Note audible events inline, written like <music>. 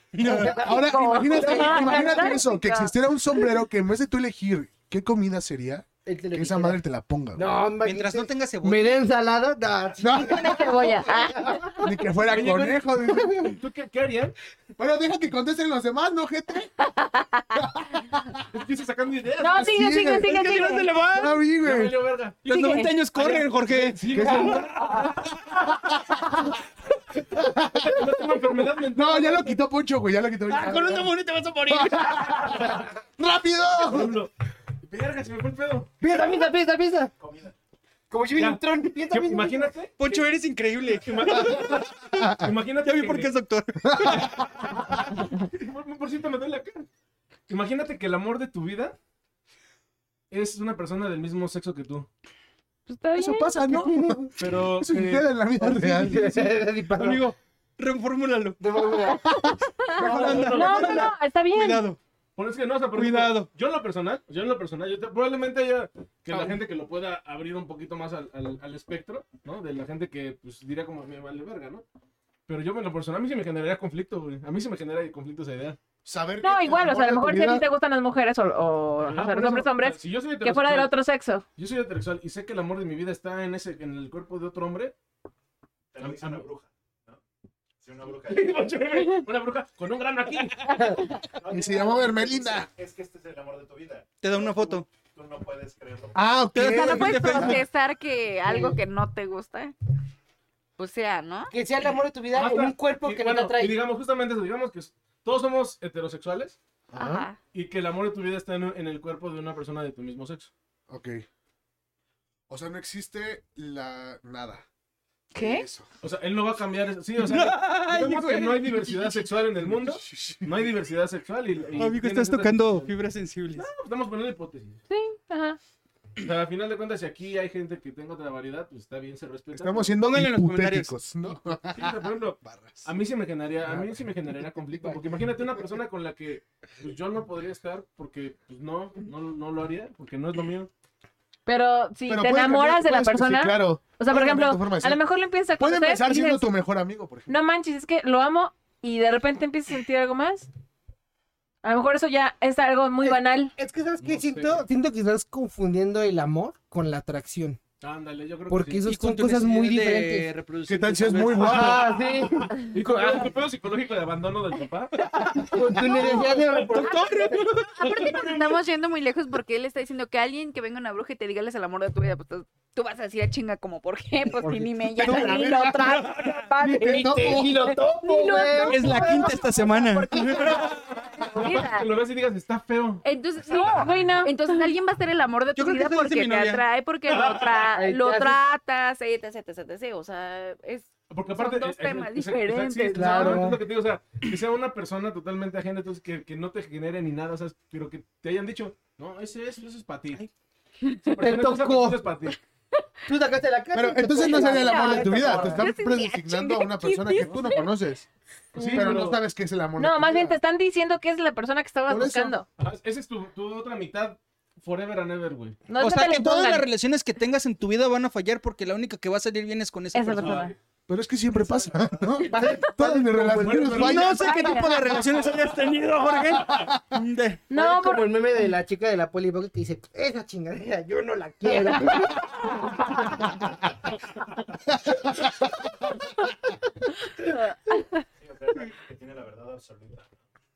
Ahora, imagínate, No, imagínate fantástico. eso, que existiera un sombrero que en vez de tú elegir qué comida sería, el que le Que esa dijera. madre te la ponga. güey. No, hombre, Mientras no dice, tenga cebolla. ¿Me da ensalada? No, sí. Una cebolla. Ah, Ni <laughs> que fuera Oye, güey. conejo. dice. ¿Tú qué, qué harían? <laughs> Bueno, deja que contesten los demás, ¿no, gente? Es que Pues, estoy sacando ideas. No, sigue, Sí, sigue, güey. sigue, sigue. le va? <laughs> Ah, vi, Ya güey. valió verga. Los Sigue. 90 años corren, Jorge. Sí, no tengo enfermedad mental. No, ya lo quitó Poncho, güey. Ya lo quitó. Con un demonio te vas a morir. Ah, ¡Rápido! Pablo. Verga, se me fue el pedo. Piensa, piensa, piensa, piensa. Como si hubiera Ya. un tron. Piensa, Que- piensa, Imagínate. Poncho, eres increíble. Imagínate. Ah, Ya vi que- por qué es doctor. Por, por cierto, me duele la cara. Imagínate que el amor de tu vida es una persona del mismo sexo que tú. Pues está Eso bien. pasa, <laughs> ¿no? Pero. <laughs> <laughs> Eso eh, sucede en la vida real. piensa. <laughs> Sí, para- amigo, Reformúlalo. de verdad. No, no, no, está bien. Cuidado. Por eso que no, o sea, por Cuidado. ejemplo, yo en lo personal, yo en lo personal, yo te- probablemente haya que la gente que lo pueda abrir un poquito más al, al- al espectro, ¿no? De la gente que pues diría como me vale verga, ¿no? Pero yo en lo personal, a mí sí me generaría conflicto, güey. A mí sí me genera conflicto esa idea. Saber que No, el igual, o sea, a lo mejor amor de si a tu ti te gustan las mujeres o, o, o Ajá, sea, por los eso, hombres, o sea, hombres, si yo soy que fuera del heterosexual- otro sexo. Yo soy heterosexual y sé que el amor de mi vida está en ese, en el cuerpo de otro hombre. Te lo dice Am- una am- bruja, ¿no? Si una bruja. Una bruja con un grano aquí. Y se llamó Ermelinda. Es que este es el amor de tu vida. Te da una foto. Tú no puedes creerlo. Ah, ok. Pero O sea, no Sí, puedes te pega. procesar que algo que no te gusta, pues sea, ¿no? Que sea el amor de tu vida en Basta. un cuerpo Y, que no bueno, te atrae. y digamos justamente eso, digamos que todos somos heterosexuales Ah, Ajá. y que el amor de tu vida está en, en el cuerpo de una persona de tu mismo sexo. Ok. O sea, no existe la nada. ¿Qué? Eso. O sea, él no va a cambiar eso. Sí, o sea, digamos que no hay diversidad sexual en el mundo. No hay diversidad sexual. Y, y Amigo, tienes estás esta- tocando fibras sensibles. pues Estamos poniendo hipótesis. Ajá. O sea, al final de cuentas, si aquí hay gente que tenga otra variedad, pues está bien, se respeta. Estamos siendo Pónganlo en los hipotéticos, ¿no? Sí, o sea, por ejemplo, Barras. a mí sí me generaría, a mí sí me generaría conflicto. Porque imagínate una persona con la que pues, yo no podría estar porque pues, no, no, no lo haría, porque no es lo mío. Pero si Pero te puede enamoras cambiar- de la puedes- sí, persona, claro. o sea, por puede cambiar ejemplo, tu forma de a lo ser. mejor lo empiezas a Puede conocer empezar y siendo dices, tu mejor amigo, por ejemplo. no manches, es que lo amo y de repente empiezas a sentir algo más. A lo mejor eso ya es algo muy Eh, banal. Es que, ¿sabes qué? No siento, sé. siento que estás confundiendo el amor con la atracción. Ándale, yo creo Porque que sí. eso Y con son tu cosas muy necesidad de diferentes. reproducir ¿Qué tal si es tus muy besos? guapo? sí. Y con- ah, el pedo psicológico de abandono del papá. Con tu necesidad <laughs> de Aparte nos estamos yendo muy lejos porque él está diciendo que alguien que venga una bruja y te diga él es el amor de tu vida, pues tú- tú vas a decir a chinga como por qué, pues si ni me llama ni lo trato, papá, Ni te ni topo. te- Ni lo topo, Ni lo güey. Es la quinta esta semana. <laughs> Mira. Que lo ves y digas, está feo. Entonces, no, No, güey, no. Entonces alguien va a ser el amor de Yo tu creo vida que eso dice porque mi te novia. atrae, porque lo, tra- Ay, lo ya sé. tratas, etc, etc, etc. O sea, es... Porque Son aparte. dos eh, eh, temas o sea, diferentes, sí, o sea, claro. ahora entiendo que te digo, o sea, que sea una persona totalmente ajena, entonces que, que no te genere ni nada, o sea, pero que te hayan dicho, no, ese es, eso es para ti. Esa <laughs> persona, esa tocó. persona es para ti. Tú sacaste la cara. Pero y te entonces no tocó sería el la amor de cara, tu vida. cabrón. Te están Yo sentía, predignando a una persona que tú no conoces. Sí, pero no pero- sabes qué es el amor de No, tu más bien te vida. están diciendo que es la persona que estabas Por eso. buscando. Ajá, Esa Ah, es tu, tu otra mitad, forever and ever, güey. No es o sea, te que lo todas pongan. las relaciones que tengas en tu vida van a fallar porque la única que va a salir bien es con esa Esa persona. persona. Pero es que siempre pasa, ¿no? Vale, <laughs> Todas pues, mis Bueno, relaciones pero- fallan. No sé qué tipo de relaciones hayas tenido, Jorge. De- No, pues, como por... el meme de la chica de la poli que dice, esa chingadera yo no la quiero. Sí, o sea, es la gente que tiene la verdad absoluta.